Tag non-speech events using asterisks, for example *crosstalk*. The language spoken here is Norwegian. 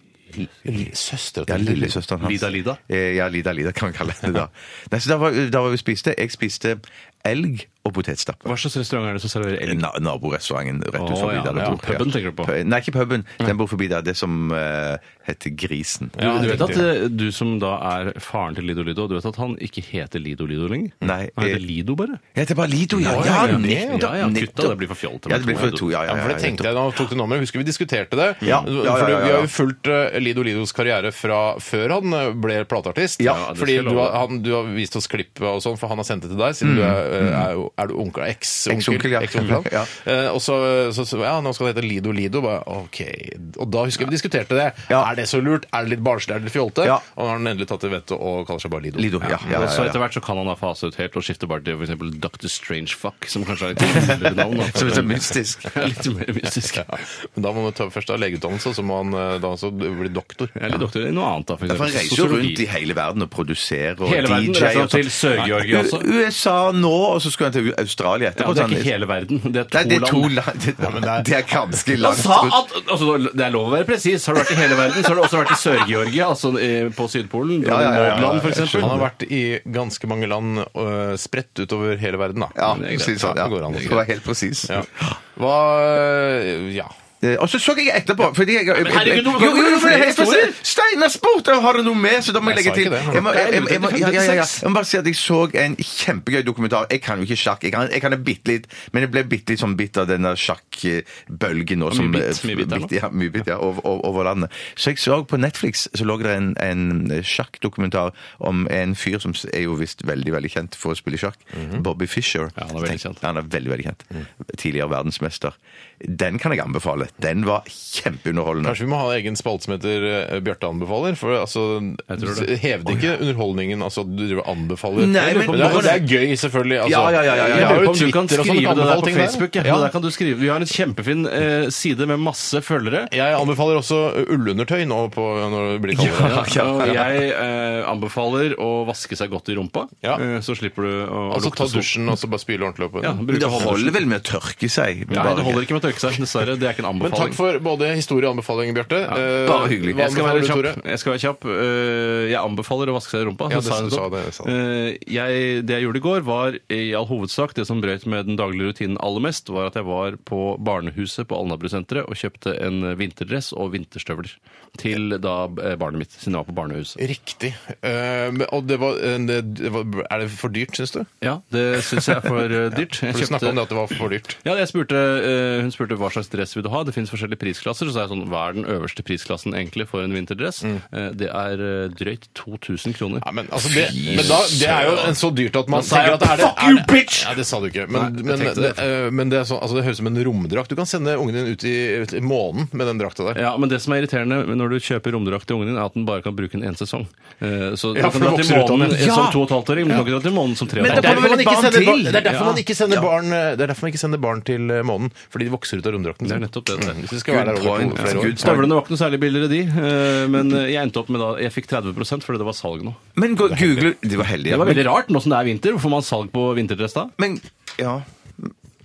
Søster Ja, til lillesøsteren hans. Lida Lida? Eh, Ja, Lida Lida kan vi kalle henne da. Nei, så da var, da var vi spiste. Jeg spiste elg og potetstappe. Hva slags restaurant er det som serverer elg? Na naborestauranten rett ut Å, forbi ja, der. det ja. bor, Puben tenker du på? Pu- Nei, ikke puben. Den bor forbi der. Det som eh, heter Grisen. Du, du vet at eh, du som da er faren til Lido Lido, du vet at han ikke heter Lido Lido lenger? Nei, Han heter eh, Lido bare? Ja, det er bare Lido, ja! Ja, Ja, ja, ja. nettopp, Ja, ja, kutta, nettopp. det blir for fjollete. Ja, det blir for to, ja, ja, Ja, ja, for det ja, tenkte jeg da han tok det nummeret. Husker vi diskuterte det? Ja, ja, ja, Fordi ja, ja. Vi har jo fulgt eh, Lido Lidos karriere fra før han eh, ble plateartist. Ja, det skal fordi jeg du love har, han, du har vist oss klipp og sånn, for han har sendt det til deg, siden du er, eh, er, jo- er du onkel, eks-onkel. Mm. Eks-onkel, ja. eks-onkel, *laughs* Ja. Eh, og så, så, så ja, nå skal det hete Lido Lido. Bare, ok. Og da husker jeg vi diskuterte det. Ja. Er det så lurt? Er det litt barnslig? Er det litt fjolte? Ja. Og nå har han endelig tatt til vettet og kaller seg bare Lido. Lido, ja. ja, ja, Og så ja, ja. etter hvert så kan han da fase ut helt og skifte bare til f.eks. Dr. Strange Fuck, som kanskje er et kulere navn. da. *laughs* Som er så mystisk. Ja, *laughs* Litt mer mystisk. Ja. Men da må man ta først av legeutdannelse, og så må han eh, da også bli doktor. Eller doktor i noe annet, da. For Ja, for han eksempel reiser jo rundt i sosiologi. hele verden og produserer og Hele verden, DJ reiser og sånn. han til Sør-Georgia også? U- USA nå, og så skulle han til Australia Ja, etterpå. det er så ikke han- hele verden. Det er to, Nei, det er to land. land. Det, *laughs* det er ganske Han langt. sa at altså, Det er lov å være presis. Har du vært i hele verden, så har du også vært i Sør-Georgia, altså eh, på Sydpolen. Ja, ja, ja, ja, ja, Nordland, for jeg eksempel. Han har vært i ganske mange land øh, spredt utover hele verden, da. Ja, det er greit. si det sånn, ja. Det går an å si. For å være helt presis. Ja. Hva øh, Ja. Eh, Og så så jeg etterpå fordi jeg, men herregud, Jo, hvorfor jo, jo, for det er helt flere presis! Steinar spurte om har du noe med, så da må jeg Jeg legge sa til. ikke det. Jeg må, jeg, jeg, jeg, må- ja, ja, ja, ja. 56. jeg må bare si at jeg så en kjempegøy dokumentar. Jeg kan jo ikke sjakk. Jeg kan, jeg kan det bitte litt, men jeg ble bitte litt sånn bitt av denne sjakkbølgen nå. mye som, bitt, eh, mye bitt her nå. ja, mye bitt, ja, over, over, over landet. Så jeg så på Netflix så lå det en, en eh, sjakkdokumentar om en fyr som er jo visst veldig veldig kjent for å spille sjakk. Bobby Fischer. Mhm. Ja, han er veldig kjent. Han er veldig, veldig kjent. Tidligere verdensmester. Den kan jeg anbefale. Den var kjempeunderholdende. Kanskje vi må ha en egen spalte som heter øh, Bjarte anbefaler? For altså, Jeg tror det. hevde ikke underholdningen altså at du driver og anbefaler. Nei, men- det, er, det er gøy, selvfølgelig. Altså. Ja, ja, ja, ja, ja. Jeg Jeg har lurer på om du jo Twitter kan og sånn, skrive det kan der anbefale på ting der. Facebook. Ja. Der kan du skrive. Vi har en kjempefin eh, side med masse følgere. Jeg anbefaler også ullundertøy nå på, når det blir *laughs* kaldere. Og jeg eh, anbefaler å vaske seg godt i rumpa, Ja. eh, så slipper du å å Altså ta lukte sånn. dusjen og så bare spyle ordentlig opp. Ja, Ja. bruke Det hånddusjen. holder vel med å tørke seg? Nei, det holder ikke med å tørke seg, dessverre. Det er ikke en Men takk anbefaling. for både historie og anbefaling, Bjarte. Eh, Ja, bare hyggelig. Jeg skal være Tore? kjapp. Jeg, skal være kjapp. Eh, jeg anbefaler å vaske seg i rumpa. Ja, så det jeg sa- nettopp. sa det, jeg sa Eh, jeg, det jeg gjorde i går, var i all hovedsak det som brøyt med den daglige rutinen aller mest, var at jeg var på barnehuset på Alnabru-senteret og kjøpte en vinterdress og vinterstøvler til da eh, barnet mitt, siden jeg var på barnehuset. Riktig. Eh, men- og det var, en- det var Er det for dyrt, syns du? Ja, det syns jeg er for eh, dyrt. Jeg For du snakka kjøpte- om det at det var for dyrt. Ja, jeg spurte, eh, Hun spurte hva slags dress vil du ha. Det finnes forskjellige prisklasser. Så sa jeg sånn, Hva er den øverste prisklassen egentlig for en vinterdress? Eh, Det er eh, drøyt 2000 kroner. Ja, men altså det, men da, det er jo en så dyrt at man Da sa tenker jeg, at det er det. "Fuck you, er det- bitch!" Ja, det sa du ikke. Men, Nei, jeg men, tenkte det. det, eh, men det, er sånn, altså det høres ut som en romdrakt. Du kan sende ungen din ut i, ut i månen med den drakta der. Ja, men Det som er irriterende når du kjøper romdrakt til ungen din, er at den bare kan bruke den én sesong. Eh, Så Ja, du kan for dra det til vokser ut av månen den. Ja! som to og et halvt åring, men du kan ikke dra til månen som tre og Men et det er halvt derfor man åring. ikke sender barn, til. det er derfor Ja. man ikke sender barn eh, Det er derfor man ikke sender barn til eh, månen. Fordi de vokser ut av romdrakten. Det er nettopp det. det. Hvis det skal være der over to, flere år. Støvlene var ikke noe særlig billigere, de. eh, Men jeg endte opp med da Jeg fikk 30 fordi det var salg nå. Men gå- google De var heldige. Det var veldig rart nå som det er vinter. Hvorfor man salg på vinterdress da? Men ja.